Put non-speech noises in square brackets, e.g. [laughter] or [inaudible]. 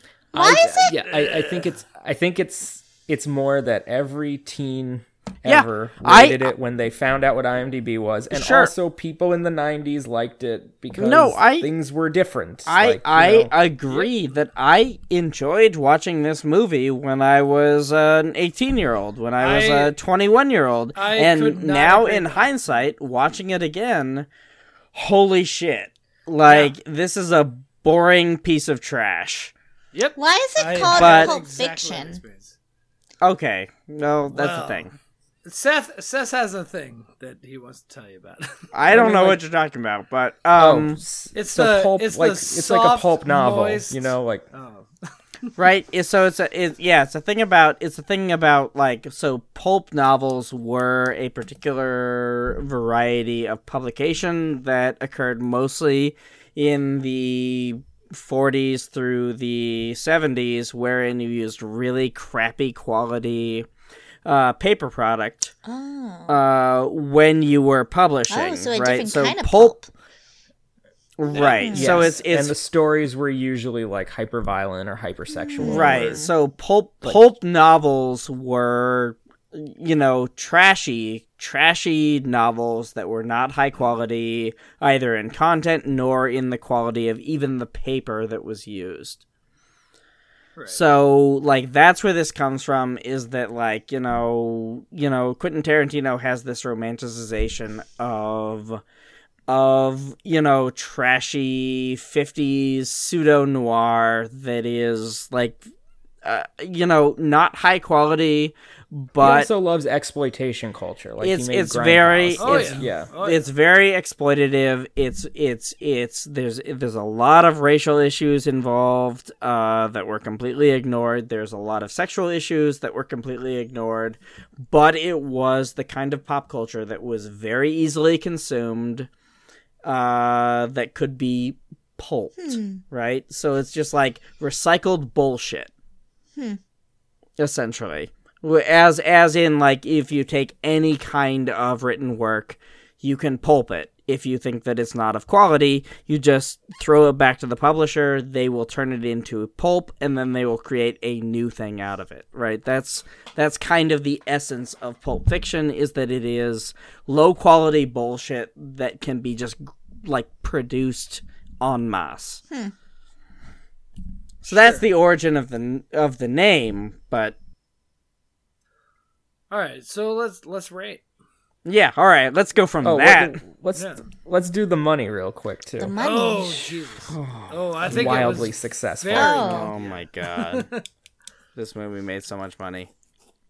Why is it? yeah I, I think it's i think it's it's more that every teen Yeah, ever I- rated it when they found out what imdb was and Sure. also people in the 90s liked it because No, I- things were different I Like, you I know, agree that I enjoyed watching this movie when I was an 18 year old, when I was I- a 21 year old, I and could not now agree in more. hindsight, watching it again, holy shit! Like this is a boring piece of trash. Yep. Why is it I- called But- Pulp Exactly what Fiction? this means. Okay, no, that's Wow. the thing. Seth Seth has a thing that he wants to tell you about. [laughs] I don't mean, know like- what you're talking about, but oh, um, s- It's so the- pulp it's the like it's like a pulp soft, novel moist- you know like oh. right It's- so it's a it, yeah it's a thing about it's a thing about like so pulp novels were a particular variety of publication that occurred mostly in the 40s through the 70s wherein you used really crappy quality uh, paper product Oh. uh, when you were publishing Oh, so a right different so kind of pulp, pulp. right so yes, it's it's and the stories were usually like hyper violent or hypersexual Right. or- So pulp pulp novels were you know trashy trashy novels that were not high quality either in content nor in the quality of even the paper that was used. So like that's where this comes from is that like you know you know Quentin Tarantino has this romanticization of of you know trashy 50s pseudo noir that is like uh, you know not high quality he but also loves exploitation culture like he It's- made it's Grindhouse. very- Oh, It's- yeah. yeah. Oh, it's very exploitative it's it's it's there's there's a lot of racial issues involved uh, that were completely ignored there's a lot of sexual issues that were completely ignored but it was the kind of pop culture that was very easily consumed uh, that could be pulped right so it's just like recycled bullshit essentially W- As as in like if you take any kind of written work, you can pulp it. If you think that it's not of quality, you just throw it back to the publisher. They will turn it into a pulp, and then they will create a new thing out of it. Right? That's that's kind of the essence of pulp fiction is that it is low quality bullshit that can be just like produced en masse. So that's the origin of the of the name, but All right, so let's let's rate. yeah, all right, let's go from Oh, what that. the- let's Yeah. let's do the money real quick too. The money. Oh [sighs] Jesus! Oh, I think Wildly it was successful. very Oh. Oh my [laughs] god. this movie made so much money.